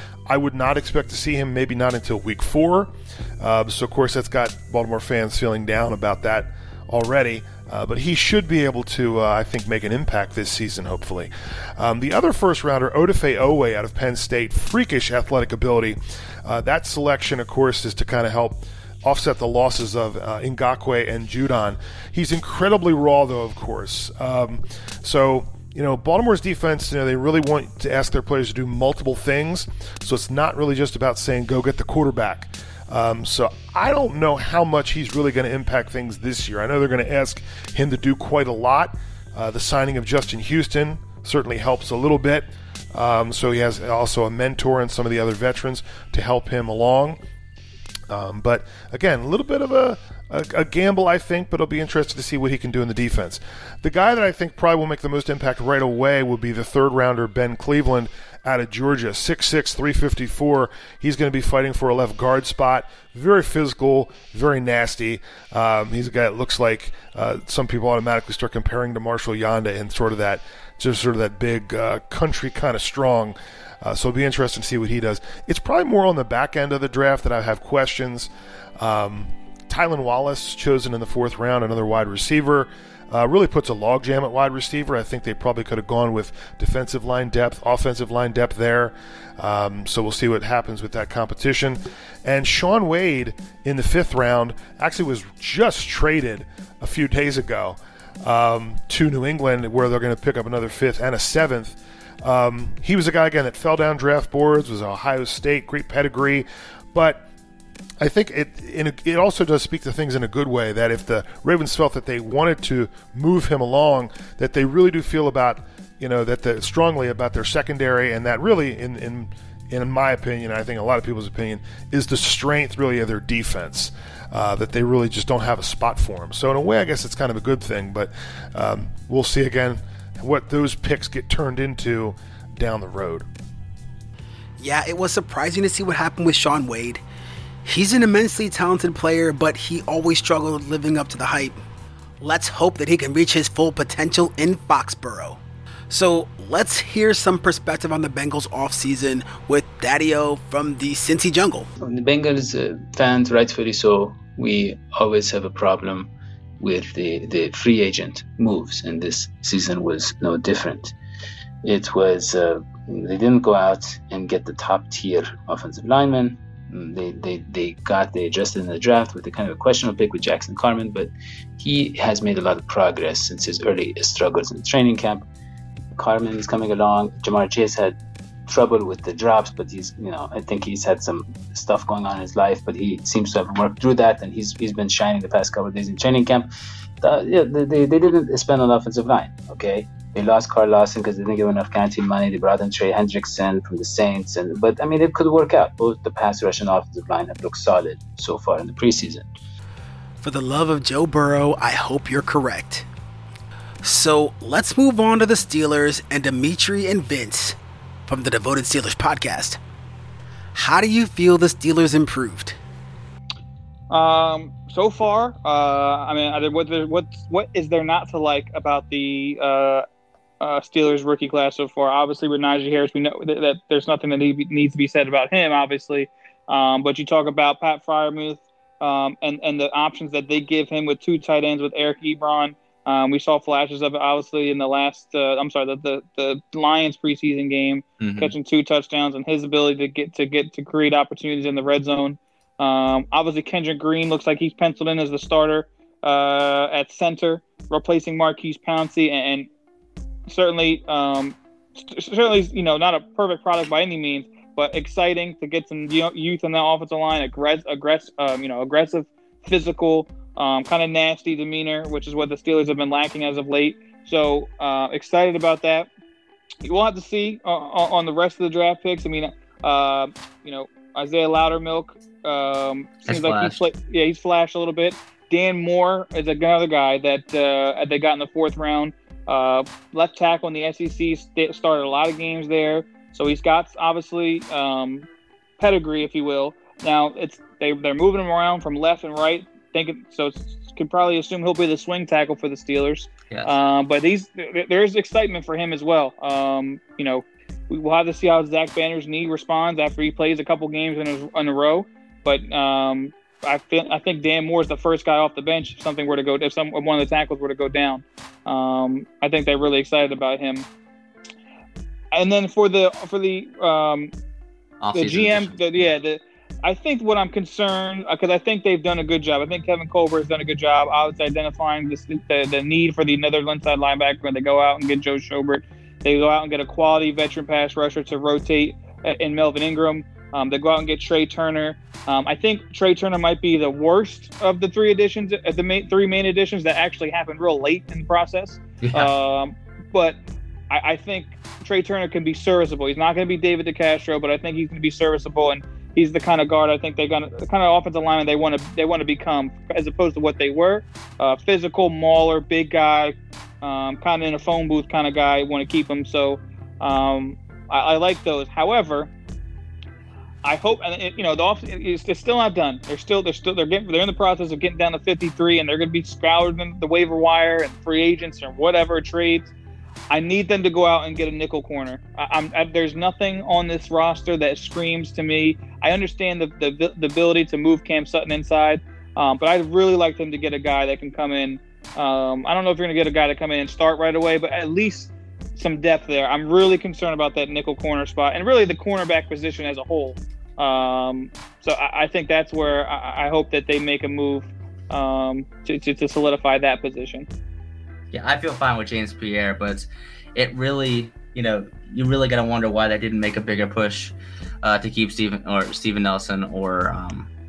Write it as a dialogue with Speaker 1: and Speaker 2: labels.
Speaker 1: I would not expect to see him, maybe not until week four. Uh, so, of course, that's got Baltimore fans feeling down about that already. Uh, but he should be able to, uh, I think, make an impact this season, hopefully. Um, the other first rounder, Odafe Oweh out of Penn State, freakish athletic ability. That selection, of course, is to kind of help offset the losses of uh, Ngakoue and Judon. He's incredibly raw, though, of course. Um, so, you know, Baltimore's defense, you know, they really want to ask their players to do multiple things. So it's not really just about saying, go get the quarterback. Um, so I don't know how much he's really going to impact things this year. I know they're going to ask him to do quite a lot. Uh, the signing of Justin Houston certainly helps a little bit. Um, so he has also a mentor and some of the other veterans to help him along. Um, but again, a little bit of a, a, a, gamble, I think, but I'll be interested to see what he can do in the defense. The guy that I think probably will make the most impact right away will be the third rounder, Ben Cleveland, out of Georgia. 6'6, 354. He's going to be fighting for a left guard spot. Very physical, very nasty. Um, he's a guy that looks like uh, some people automatically start comparing to Marshall Yanda and sort of that, just sort of that big uh, country kind of strong. Uh, so it'll be interesting to see what he does. It's probably more on the back end of the draft that I have questions. Um, Tylan Wallace, chosen in the fourth round, another wide receiver. Uh, really puts a logjam at wide receiver. I think they probably could have gone with defensive line depth, offensive line depth there. Um, so we'll see what happens with that competition. And Shaun Wade in the fifth round actually was just traded a few days ago um, to New England, where they're going to pick up another fifth and a seventh. Um, he was a guy again that fell down draft boards, was Ohio State, great pedigree, but I think it a, it also does speak to things in a good way. That if the Ravens felt that they wanted to move him along, that they really do feel about you know that the, strongly about their secondary, and that really in in in my opinion, I think a lot of people's opinion, is the strength really of their defense. Uh, that they really just don't have a spot for him. So in a way, I guess it's kind of a good thing. But um, we'll see again what those picks get turned into down the road.
Speaker 2: Yeah, it was surprising to see what happened with Shaun Wade. He's an immensely talented player, but he always struggled living up to the hype. Let's hope that he can reach his full potential in Foxborough. So let's hear some perspective on the Bengals offseason with Daddio from the Cincy Jungle.
Speaker 3: The Bengals uh, fans, rightfully so, we always have a problem with the, the free agent moves, and this season was no different. It was, uh, they didn't go out and get the top tier offensive linemen. Mm, they, they, they got, they adjusted in the draft with a kind of a questionable pick with Jackson Carman, but he has made a lot of progress since his early struggles in training camp. Carman is coming along. Ja'Marr Chase had trouble with the drops, but he's, you know, I think he's had some stuff going on in his life, but he seems to have worked through that, and he's he's been shining the past couple of days in training camp. Uh, yeah, they, they didn't spend on offensive line, okay? They lost Carl Lawson because they didn't give enough guaranteed money. They brought in Trey Hendrickson from the Saints, and but I mean it could work out. Both the pass rush and offensive line have looked solid so far in the preseason.
Speaker 2: For the love of Joe Burrow, I hope you're correct. So let's move on to the Steelers and Dimitri and Vince from the Devoted Steelers podcast. How do you feel the Steelers improved?
Speaker 4: Um, so far, uh, I mean, what what what is there not to like about the uh, uh, Steelers rookie class so far? Obviously, with Najee Harris, we know that, that there's nothing that need, needs to be said about him, obviously. Um, but you talk about Pat Freiermuth um, and and the options that they give him with two tight ends with Eric Ebron um, we saw flashes of it obviously in the last. Uh, I'm sorry, the, the, the Lions preseason game, mm-hmm. catching two touchdowns and his ability to get to get to create opportunities in the red zone. Um, obviously, Kendrick Green looks like he's penciled in as the starter uh, at center, replacing Maurkice Pouncey, and, and certainly, um, certainly, you know, not a perfect product by any means, but exciting to get some youth on that offensive line, aggressive, aggressive, um, you know, aggressive, physical um, kind of nasty demeanor, which is what the Steelers have been lacking as of late. So uh, excited about that. We'll have to see uh, on the rest of the draft picks. I mean, uh, you know, Isaiah Loudermilk um, seems like he's play- yeah he's flashed a little bit. Dan Moore is another guy that uh, they got in the fourth round. Uh, left tackle in the SEC started a lot of games there, so he's got obviously um, pedigree, if you will. Now it's they they're moving him around from left and right thinking so. Can probably assume he'll be the swing tackle for the Steelers. Yes. Um, but these there's excitement for him as well. Um, you know, we will have to see how Zach Banner's knee responds after he plays a couple games in a, in a row. But um, I feel I think Dan Moore is the first guy off the bench if something were to go if some one of the tackles were to go down. Um, I think they're really excited about him. And then for the for the um, the GM, the, yeah, the I think what I'm concerned because I think they've done a good job. I think Kevin Colbert has done a good job. obviously identifying this, the the need for the another inside linebacker when they go out and get Joe Schobert. They go out and get a quality veteran pass rusher to rotate uh, in Melvin Ingram. Um, they go out and get Trai Turner. Um, I think Trai Turner might be the worst of the three additions, uh, the main, three main additions that actually happened real late in the process. Yeah. Um, but I, I, think Trai Turner can be serviceable. He's not going to be David DeCastro, but I think he's going to be serviceable, and he's the kind of guard I think they're to the kind of offensive lineman they want to they want to become as opposed to what they were. Uh, physical, mauler, big guy, um, kind of in a phone booth kind of guy. Want to keep him, so um, I, I like those. However I hope, and it, you know, the off it's, it's, still not done. They're still, they're still, they're getting, they're in the process of getting down to 53, and they're going to be scouring the waiver wire and free agents or whatever trades. I need them to go out and get a nickel corner. I, I, there's nothing on this roster that screams to me. I understand the the, the ability to move Cam Sutton inside, um, but I'd really like them to get a guy that can come in. Um, I don't know if you're going to get a guy to come in and start right away, but at least some depth there. I'm really concerned about that nickel corner spot and really the cornerback position as a whole. Um, so I, I, think that's where I, hope that they make a move um, to, to, to, solidify that position.
Speaker 5: Yeah, I feel fine with James Pierre, but it really, you know, you really got to wonder why they didn't make a bigger push uh, to keep Steven or Steven Nelson or, um,